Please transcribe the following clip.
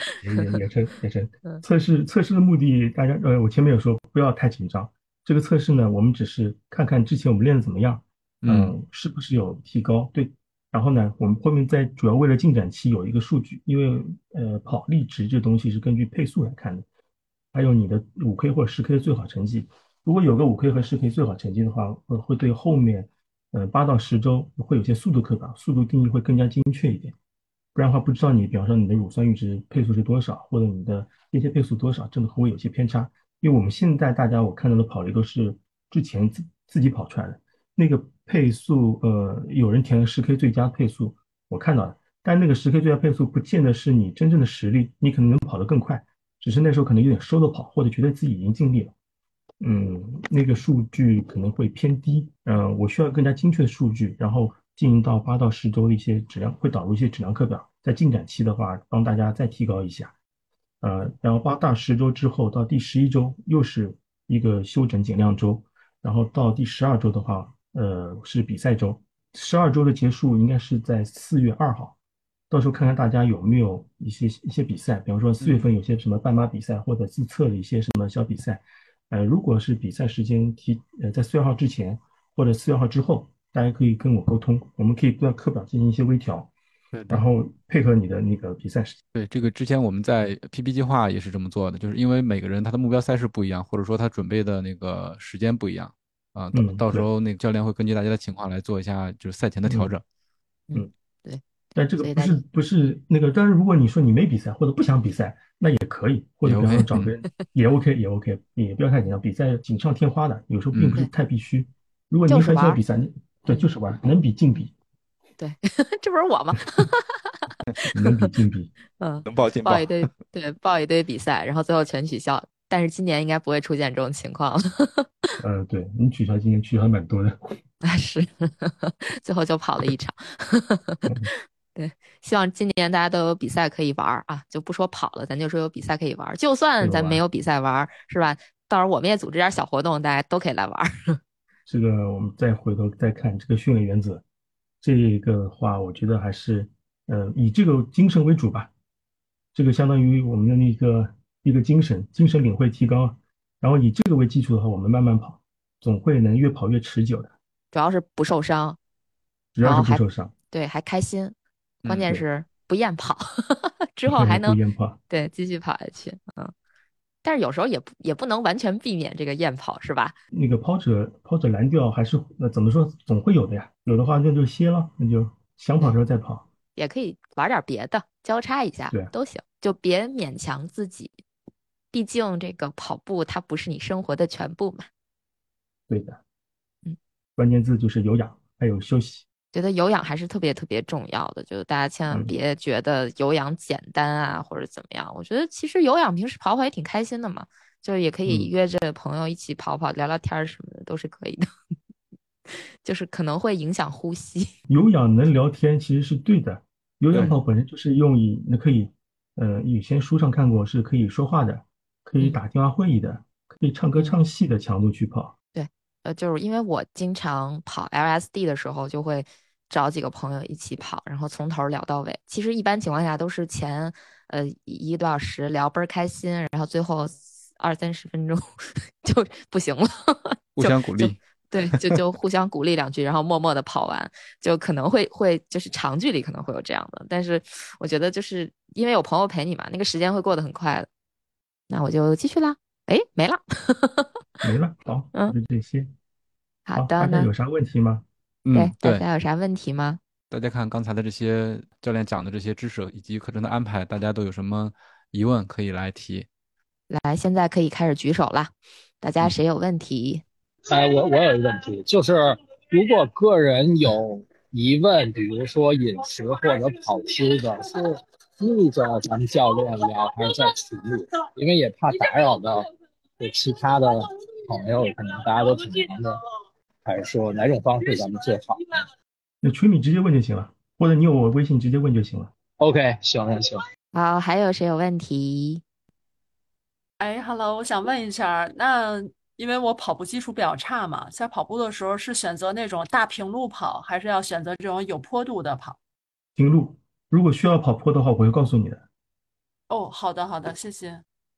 也也也真也真嗯。测试测试的目的，大家呃，我前面有说不要太紧张。这个测试呢，我们只是看看之前我们练的怎么样，嗯，嗯，是不是有提高？对，然后呢，我们后面在主要为了进展期有一个数据，因为呃跑力值这东西是根据配速来看的，还有你的五 K 或十 K 的最好成绩。如果有个五 K 和十 K 最好成绩的话，会会对后面呃八到十周会有些速度课表，速度定义会更加精确一点。不然的话，不知道你，比方说你的乳酸阈值配速是多少，或者你的间歇配速多少，真的会有些偏差。因为我们现在大家我看到的跑力都是之前自自己跑出来的，那个配速，呃，有人填了十 K 最佳配速，我看到了，但那个十 K 最佳配速不见得是你真正的实力，你可能能跑得更快，只是那时候可能有点收着跑，或者觉得自己已经尽力了。嗯，那个数据可能会偏低，呃，我需要更加精确的数据，然后进行到八到十周的一些质量，会导入一些质量课表，在进展期的话，帮大家再提高一下。呃，然后八到十周之后，到第十一周又是一个休整减量周，然后到第十二周的话，呃，是比赛周。十二周的结束应该是在四月二号，到时候看看大家有没有一些一些比赛，比方说四月份有些什么半马比赛或者自测的一些什么小比赛。呃，如果是比赛时间提呃在四月号之前或者四月号之后，大家可以跟我沟通，我们可以对课表进行一些微调，对对然后配合你的那个比赛时间。对，这个之前我们在 PB 计划也是这么做的，就是因为每个人他的目标赛事不一样，或者说他准备的那个时间不一样啊，到嗯到时对候那个教练会根据大家的情况来做一下就是赛前的调嗯整。但这个所以不大是不是那个，但是如果你说你没比赛或者不想比赛，那也可以，或者也比方 OK，说找个人也 OK 也 OK，也不要太紧张，比赛锦上添花的，有时候并不是嗯太必须。如果你就是很玩想儿嗯比赛，你对，就是玩儿，能比尽比， 对， 这不是我吗？能比尽比。嗯，能报进报一堆，对，报一堆比赛，然后最后全取消。但是今年应该不会出现这种情况了， 呃，对你取消今年取消还蛮多的。是，最后就跑了一场。 对，希望今年大家都有比赛可以玩儿啊，就不说跑了，咱就说有比赛可以玩儿。就算有咱玩没有比赛玩儿，是吧？到时候我们也组织点儿小活动，大家都可以来玩儿。 这个我们再回头再看这个训练原则，这个的话我觉得还是呃以这个精神为主吧，这个相当于我们的那个一个精神，精神领会提高，然后以这个为基础的话，我们慢慢跑，总会能越跑越持久的，主要是不受伤，只要然是后不还受伤，对，还开心，关嗯键对是不厌跑， 之后肯哦还定不能厌跑。对继续跑下去。嗯，但是有时候也不也不能完全避免这个厌跑，是吧？那个抛者抛者蓝调还是那怎么说，总会有的呀，有的话那就歇了，那就想跑的时候再跑。也可以玩点别的，交叉一下对都行，就别勉强自己。毕竟这个跑步它不是你生活的全部嘛。对的，嗯，关键字就是有氧，还有休息。觉得有氧还是特别特别重要的，就大家千万嗯别觉得有氧简单啊，或者怎么样。我觉得其实有氧平时跑跑也挺开心的嘛，就是也可以嗯约着朋友一起跑跑、聊聊天儿什么的都是可以的， 就是可能会影响呼吸。有氧能聊天其实是对的，有氧对跑本身就是用以那可以，呃，以前书上看过是可以说话的，可以嗯打电话会议的，可以唱歌唱戏的强度去跑。呃，就是因为我经常跑 LSD 的时候，就会找几个朋友一起跑，然后从头儿聊到尾。其实一般情况下都是前呃一个多小时聊倍儿开心，然后最后二三十分钟 就不行了， 互就相鼓就励 对，就就互相鼓励两句，然后默默的跑完，就可能会会就是长距离可能会有这样的，但是我觉得就是因为有朋友陪你嘛，那个时间会过得很快的。那我就继续啦，哎，没了。 没了，好，嗯就这些。好大的家呢有，啥问题吗？嗯，对，大对，家有啥问题吗？大家看刚才的这些教练讲的这些知识以及课程的安排，大家都有什么疑问可以来提？来，现在可以开始举手啦！大家嗯谁有问题？哎，我我有一个问题，就是如果个人有疑问，比如说饮食或者跑步的，是逆着咱们教练聊，还是在群里？因为也怕打扰到就其他的朋友，可能大家都挺忙的，还是说哪种方式咱们最好那群里直接问就行了，或者你有我微信直接问就行了。 ？OK，行行行，好，还有谁有问题？哎，Hello，我想问一下儿，那因为我跑步基础比较差嘛，在跑步的时候是选择那种大平路跑，还是要选择这种有坡度的跑？平路，如果需要跑坡的话，我会告诉你的。哦，好的，好的，谢谢。